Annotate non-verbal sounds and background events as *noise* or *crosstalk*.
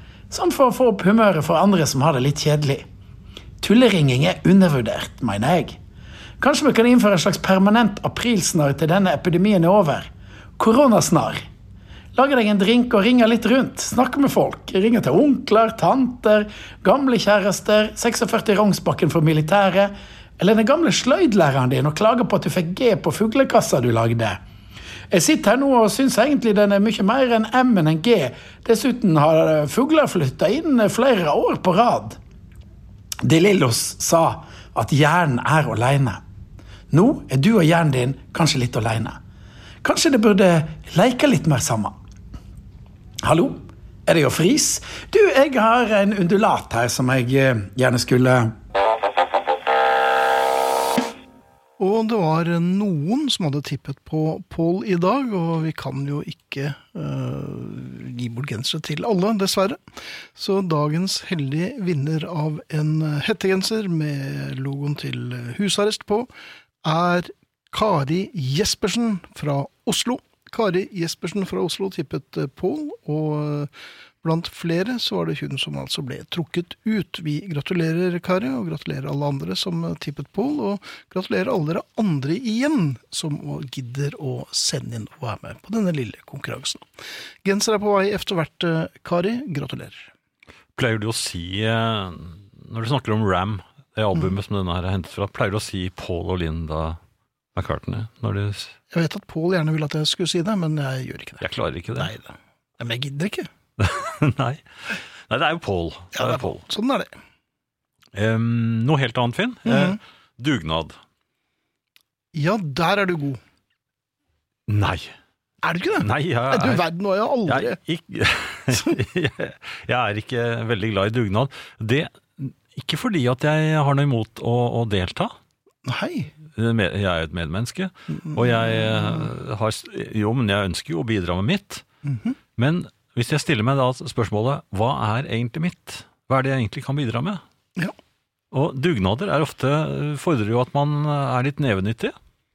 Sånn for å få opp humøret for andre som har det litt kjedelig. Tulleringing er undervurdert, mener jeg. Kanskje vi kan innføre en slags permanent aprilsnarr til denne epidemien er over. Koronasnarr. Lage deg en drink og ringe litt rundt. Snakke med folk. Ringe til onkler, tanter, gamle kjærester, 46 Rognsbakken for militæret, eller den gamle sløydlæreren din og klage på at du fikk G på fuglekassa du lagde. Jeg sitter her nå og syns egentlig den er mye mer enn M enn en G. Dessuten har eh, fugler flytta inn eh, flere år på rad. De Lillos sa at hjernen er aleine. Nå er du og hjernen din kanskje litt aleine. Kanskje det burde leke litt mer sammen. Hallo, er det jo Fris? Du, jeg har en undulat her som jeg eh, gjerne skulle Og det var noen som hadde tippet på Pål i dag, og vi kan jo ikke eh, gi bort gensere til alle, dessverre. Så dagens heldige vinner av en hettegenser med logoen til husarrest på, er Kari Jespersen fra Oslo. Kari Jespersen fra Oslo tippet eh, Pål, og eh, blant flere så var det hun som altså ble trukket ut. Vi gratulerer Kari, og gratulerer alle andre som eh, tippet Pål, og gratulerer alle dere andre igjen som å- gidder å sende inn og være med på denne lille konkurransen. Genser er på vei efter hvert, eh, Kari. Gratulerer. Pleier du å si, eh, når du snakker om Ram, det albumet som denne her er hentet fra, pleier du å si Paul og Linda McCartney? Når du, s- Jeg vet at Pål gjerne ville at jeg skulle si det, men jeg gjør ikke det. jeg klarer ikke det. Nei da. Nei, Men jeg gidder ikke. *laughs* Nei. Nei, det er jo Paul. Det er Paul. Sånn er det. Em, noe helt annet, Finn. Eh, Mhm. dugnad. Ja, der er du god. Nei. Er du ikke det? Nei, jeg Nei, du er verden, nå har jeg aldri jeg, ikk- jeg er ikke *laughs* veldig glad i dugnad. Det, ikke fordi at jeg har noe imot å, å delta. Nei. Me- Jeg er jo et medmenneske, og jeg eh, har s- Jo, men jeg ønsker jo å bidra med mitt. Mhm. Men hvis jeg stiller meg da spørsmålet hva er egentlig mitt? Hva er det jeg egentlig kan bidra med? Ja. Og dugnader er ofte, eh, fordrer jo at man eh, er litt nevenyttig.